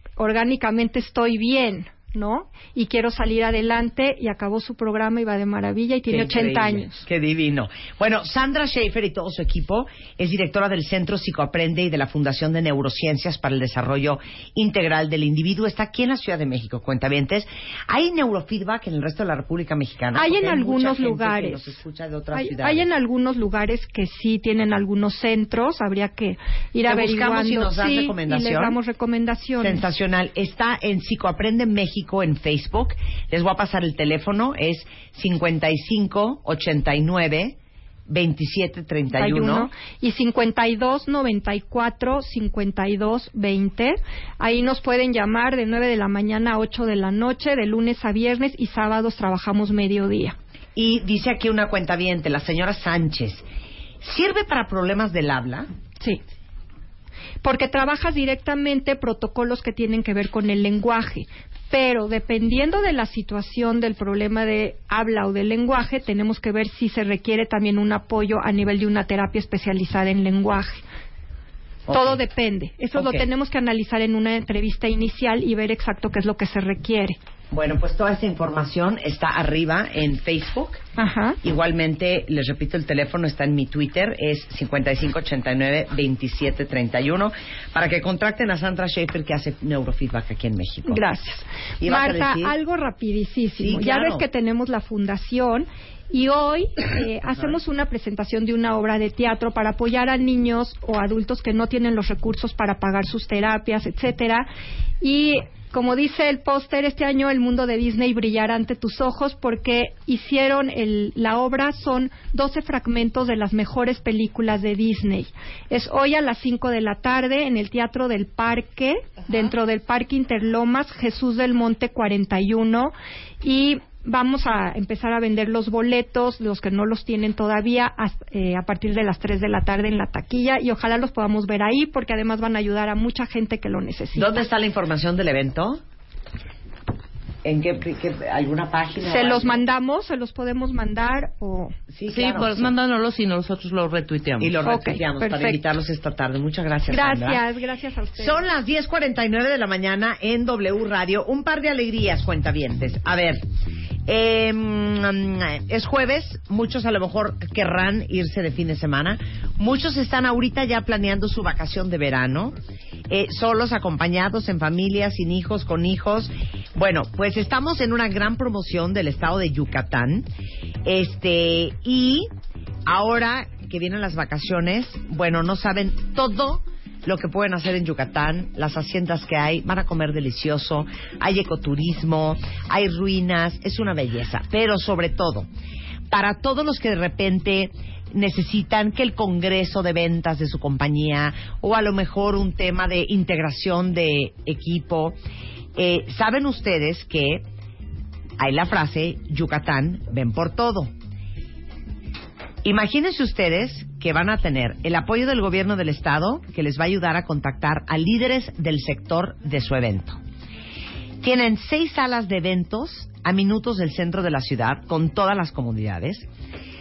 orgánicamente estoy bien, ¿no? Y quiero salir adelante y acabó su programa y va de maravilla y tiene Qué 80 increíble, años. Qué divino. Bueno, Sandra Schaefer y todo su equipo es directora del Centro Psicoaprende y de la Fundación de Neurociencias para el Desarrollo Integral del Individuo. Está aquí en la Ciudad de México, cuentavientes. ¿Hay neurofeedback en el resto de la República Mexicana? Hay Porque en algunos lugares. de Hay, en algunos lugares que sí tienen algunos centros, habría que ir Te averiguando. buscamos y nos das Sí, recomendación. Y les damos recomendaciones. Sensacional. Está en Psicoaprende México en Facebook. Les voy a pasar el teléfono. Es 55 89 27 31. y 52 94 52 20. Ahí nos pueden llamar de 9 de la mañana a 8 de la noche, de lunes a viernes y sábados trabajamos mediodía. Y dice aquí una cuenta la señora Sánchez. ¿Sirve para problemas del habla? Sí. Porque trabajas directamente protocolos que tienen que ver con el lenguaje. Pero dependiendo de la situación del problema de habla o del lenguaje, tenemos que ver si se requiere también un apoyo a nivel de una terapia especializada en lenguaje. Todo depende. Eso lo tenemos que analizar en una entrevista inicial y ver exacto qué es lo que se requiere. Bueno, pues toda esa información está arriba en Facebook. Ajá. Igualmente, les repito, el teléfono está en mi Twitter, es 5589-2731, para que contacten a Sandra Schaefer, que hace neurofeedback aquí en México. Gracias. ¿Ibas a Marta, decir? algo rapidísimo. Sí, Ya ves que tenemos la fundación y hoy eh, hacemos una presentación de una obra de teatro para apoyar a niños o adultos que no tienen los recursos para pagar sus terapias, etcétera. Y como dice el póster, este año el mundo de Disney brillará ante tus ojos porque hicieron el- la obra, son 12 fragmentos de las mejores películas de Disney. Es hoy a las 5 de la tarde en el Teatro del Parque, dentro del Parque Interlomas, Jesús del Monte 41. Y vamos a empezar a vender los boletos, los que no los tienen todavía, hasta- eh, a partir de las 3 de la tarde en la taquilla. Y ojalá los podamos ver ahí porque además van a ayudar a mucha gente que lo necesita. ¿Dónde está la información del evento? ¿En qué, qué- alguna página? Se los mandamos, se los podemos mandar o... Sí, Sí, pues mándanoslos y nosotros los retuiteamos. Y los retuiteamos para perfecto. invitarlos esta tarde. Muchas gracias, Sandra. Gracias, gracias a ustedes. Son las 10.49 de la mañana en W Radio. Un par de alegrías, cuentavientes. A ver, eh, es jueves, muchos a lo mejor querrán irse de fin de semana. Muchos están ahorita ya planeando su vacación de verano, eh, solos, acompañados, en familia, sin hijos, con hijos. Bueno, pues estamos en una gran promoción del estado de Yucatán. Este, y ahora que vienen las vacaciones, bueno, no saben todo lo que pueden hacer en Yucatán, las haciendas que hay, van a comer delicioso, hay ecoturismo, hay ruinas, es una belleza, pero sobre todo, para todos los que de repente necesitan que el congreso de ventas de su compañía o a lo mejor un tema de integración de equipo, eh, saben ustedes que hay la frase Yucatán, ven por todo. Imagínense ustedes que van a tener el apoyo del gobierno del estado que les va a ayudar a contactar a líderes del sector de su evento. Tienen seis salas de eventos a minutos del centro de la ciudad con todas las comunidades.